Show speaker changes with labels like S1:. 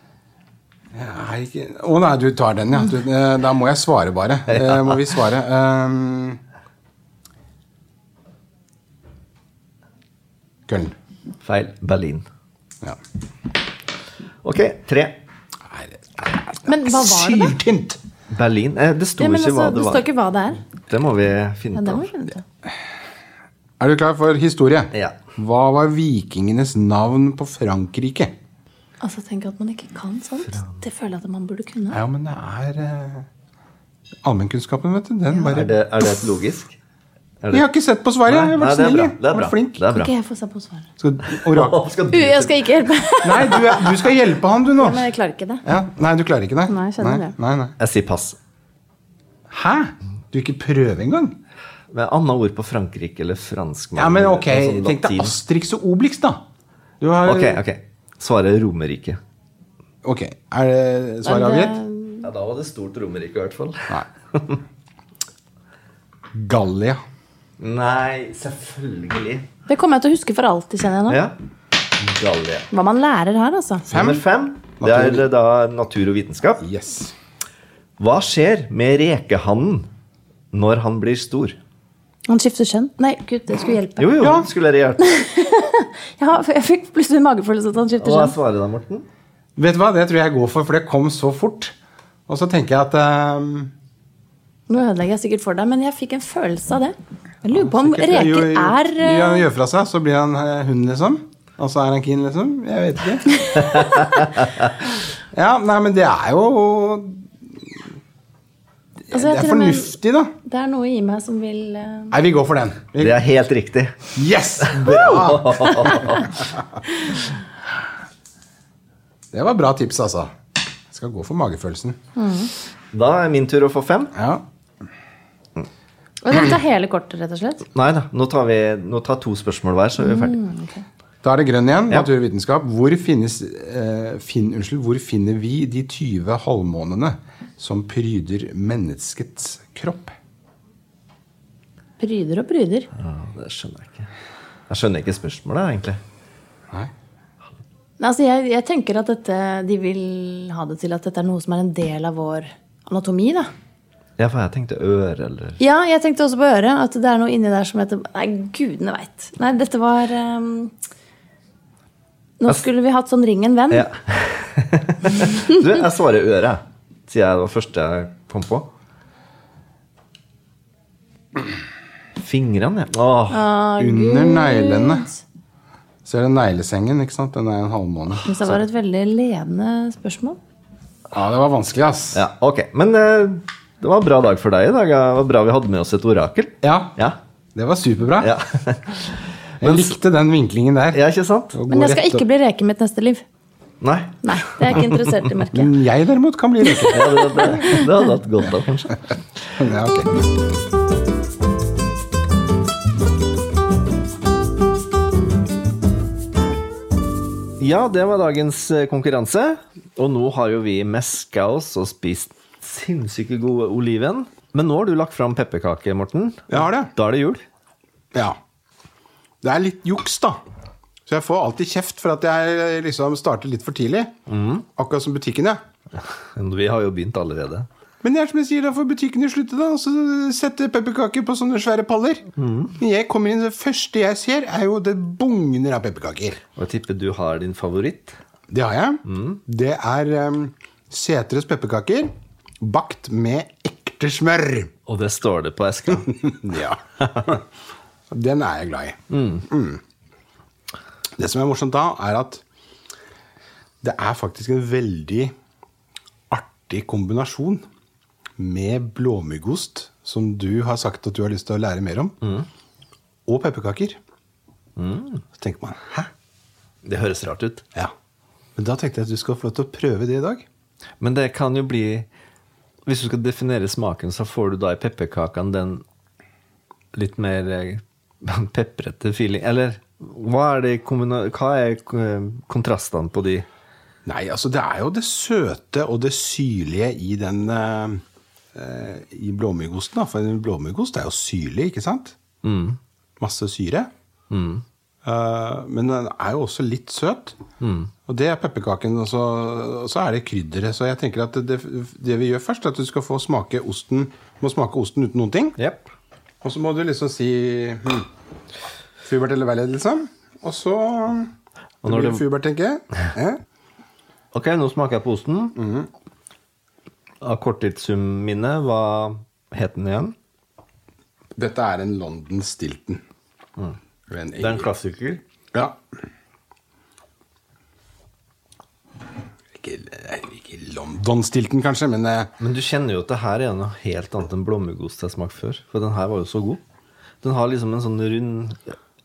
S1: er ikke Å nei, du tar den, ja. Du, eh, da må jeg svare, bare. Eh, må vi svare. Um, Köln.
S2: Feil. Berlin.
S1: Ja.
S2: Ok, tre.
S1: Nei, det er
S3: Men hva var det, da?
S1: Syltynt!
S2: Berlin eh, Det sto
S3: Ja, men
S2: ikke
S3: altså,
S2: hva
S3: det
S2: det
S3: står
S2: var.
S3: ikke hva det er.
S2: Det må vi finne
S3: Ja,
S2: ut
S3: det må vi
S2: av.
S3: finne ut av.
S1: Er du klar for historie?
S2: Ja.
S1: Hva var vikingenes navn på Frankrike?
S3: Altså, tenk at man ikke kan sånt. Det føler jeg at man burde kunne.
S1: Ja, men det er eh, allmennkunnskapen, vet du. Den bare
S2: Er det, er det et logisk? er det-
S1: Jeg har ikke sett på svaret! jeg har
S2: Nei,
S1: vært
S2: det er
S1: snill.
S2: bra.
S1: jeg.
S2: Det
S1: Jeg
S2: er
S1: har
S2: bra.
S1: vært flink.
S2: Det er
S3: Kan
S2: bra.
S3: ikke jeg få seg på svaret?
S1: Skal, orak...
S2: Å, skal
S3: U,
S2: du
S3: jeg skal ikke hjelpe.
S1: Nei, du, er- du skal hjelpe han, du, nå!
S3: Men jeg klarer ikke det.
S1: Ja. Nei, du klarer ikke det?
S3: Nei, jeg skjønner
S1: nei,
S3: det.
S1: Nei, nei.
S2: Jeg sier pass.
S1: Hæ? Du ikke prøver engang?
S2: Med annet ord på Frankrike eller franskmann.
S1: Ja, men
S2: eller
S1: ok,
S2: noe sånn
S1: tenk deg
S2: latin.
S1: Astrix og Obelix, da. Du har
S2: Ok, ok. Svaret er Romerike.
S1: ok. Er det svaret
S3: Men det-
S1: avgitt?
S2: Ja, da var det stort Romerike, i hvert fall.
S1: Nei. Gallia.
S2: Nei, selvfølgelig.
S3: Det kommer jeg til å huske for alltid, kjenner jeg nå.
S2: Ja. Gallia.
S3: Hva man lærer her, altså.
S2: Nummer fem. Det er da natur og vitenskap.
S1: Yes.
S2: Hå skjer med rekehannen når han blir stor?
S3: Han skifter kjønn. Nei, gud, det skulle hjelpe.
S2: Jo, jo, skulle dere hjelpe?
S3: Jeg, har, jeg fikk plutselig en magefølelse at han skifter
S2: Hva
S3: kjønn.
S2: er svaret da, Morten?
S1: Vet du hva, det tror jeg jeg går for, for det kom så fort. Og så tenker jeg at ehm,
S3: Nå ødelegger jeg sikkert for deg, men jeg fikk en følelse av det. Jeg lurer på om
S1: sikkert- jo,
S3: reker
S1: jo,
S3: er eh,
S1: Gjør han gjør fra seg, så blir han eh, hund, liksom. Og så er han keen, liksom. Jeg vet ikke. ja, nei, men det er jo Det er
S3: altså, jeg til og med,
S1: fornuftig, da.
S3: det er noe i meg som vil eh,
S1: Nei, vi går for den. Vi,
S2: Det er helt riktig.
S1: yes! Bra! det var bra tips, altså. Jeg skal gå for magefølelsen.
S2: Da er min tur å få fem.
S1: Ja.
S3: Og dere tar hele kortet, rett og slett?
S2: Nei da, nå tar vi nå tar to spørsmål hver, så er vi ferdig.
S1: Da er det grønn igjen.
S2: Ja.
S1: Natur og vitenskap. Hvor, finnes, eh, finn, unnskyld, hvor finner vi de 20 halvmånene som pryder menneskets kropp?
S3: Pryder og pryder.
S2: Ja, det skjønner jeg ikke. Jeg skjønner ikke spørsmålet, egentlig.
S1: Nei.
S3: Nei, Altså, jeg, jeg tenker at dette, de vil ha det til at dette er noe som er en del av vår anatomi. da.
S2: Ja, for jeg tenkte øre, eller
S3: Ja, jeg tenkte også på øret. At det er noe inni der som heter Nei, gudene veit. Nei, dette var ehm, Nå
S1: Altså-
S3: skulle vi hatt sånn Ring en venn.
S2: Ja. Du, jeg svarer øre, jeg. siden jeg var første jeg kom på. Fingrene, ja. Åh,
S1: Under neglene. Ser du neglesengen? ikke sant? Den er en halvmåne.
S3: Syns det var et veldig ledende spørsmål.
S1: Ja, det var vanskelig, ass.
S2: ja. Ok. Men eh, det var en bra dag for deg i dag. ja. Det var bra vi hadde med oss et orakel.
S1: Ja,
S2: Ja.
S1: Det var superbra.
S2: ja.
S1: Jeg likte den vinklingen der.
S2: ja ikke sant?
S1: Å gå
S3: Men jeg skal
S1: rett
S3: ikke
S1: opp.
S3: bli reke i mitt neste liv.
S2: Nei.
S3: Nei, det er jeg ikke interessert i, merker jeg.
S1: Men jeg derimot kan bli røket.
S2: Ja, det, det, det hadde vært godt da, kanskje.
S1: Ja, ok.
S2: Ja, det var dagens eh, konkurranse. Og nå har jo vi meska oss og spist sinnssyke gode oliven. Men nå har du lagt fram pepperkake, Morten.
S1: Jeg har det.
S2: Da er det jul.
S1: Ja. Det er litt juks, da. Så jeg får alltid kjeft for at jeg liksom starter litt for tidlig.
S2: Mhm.
S1: Akkurat som butikken, ja.
S2: Vi har jo begynt allerede.
S1: Men det er som jeg sier, da får butikkene slutte, da. Og så sette pepperkaker på sånne svære paller.
S2: Mhm.
S1: Men jeg kommer inn, det første jeg ser, er jo det bugner av pepperkaker.
S2: Og jeg tipper du har din favoritt.
S1: Det har jeg. Det er um, Setres pepperkaker bakt med ekte smør.
S2: Og det står det på eska.
S1: ja. Den er jeg glad i. Mm. Det som er morsomt da, er at det er faktisk en veldig artig kombinasjon med blåmuggost, som du har sagt at du har lyst til å lære mer om, og pepperkaker. Så tenker man hæ?
S2: Det høres rart ut.
S1: Ja. Men da tenkte jeg at du skal få lov til å prøve det i dag.
S2: Men det kan jo bli Hvis du skal definere smaken, så får du da i pepperkakene den litt mer eh, pepprete feeling Eller hva er, det, i kombina- hva er eh, kontrastene på de?
S1: Nei, altså det er jo det søte og det syrlige i den eh, eh, i blåmuggosten. da. For en blåmuggost er jo syrlig, ikke sant?
S2: Mm.
S1: Masse syre. Eh, men den er jo også litt søt.
S2: Mm.
S1: Og det er pepperkaken, og så, og så er det krydderet. Så jeg tenker at det, det vi gjør først, er at du skal få smake osten, må smake osten uten noen ting.
S2: Jepp.
S1: Og så må du liksom si hm, Fubert eller Valley, liksom. Og så
S2: Og
S1: Det
S2: når
S1: blir
S2: det-
S1: Fubert, tenker jeg. Eh?
S2: Ok, nå smaker jeg på osten. Av korttidsum-minnet, hva het den igjen?
S1: Dette er en London Stilton. En
S2: Det er en klassiker.
S1: Ja. Ikke, nei, ikke London Stilton, kanskje, men eh,
S2: Men du kjenner jo at det her er noe helt annet enn blåmuggost jeg smakte før. For den her var jo så god. Den har liksom en sånn rund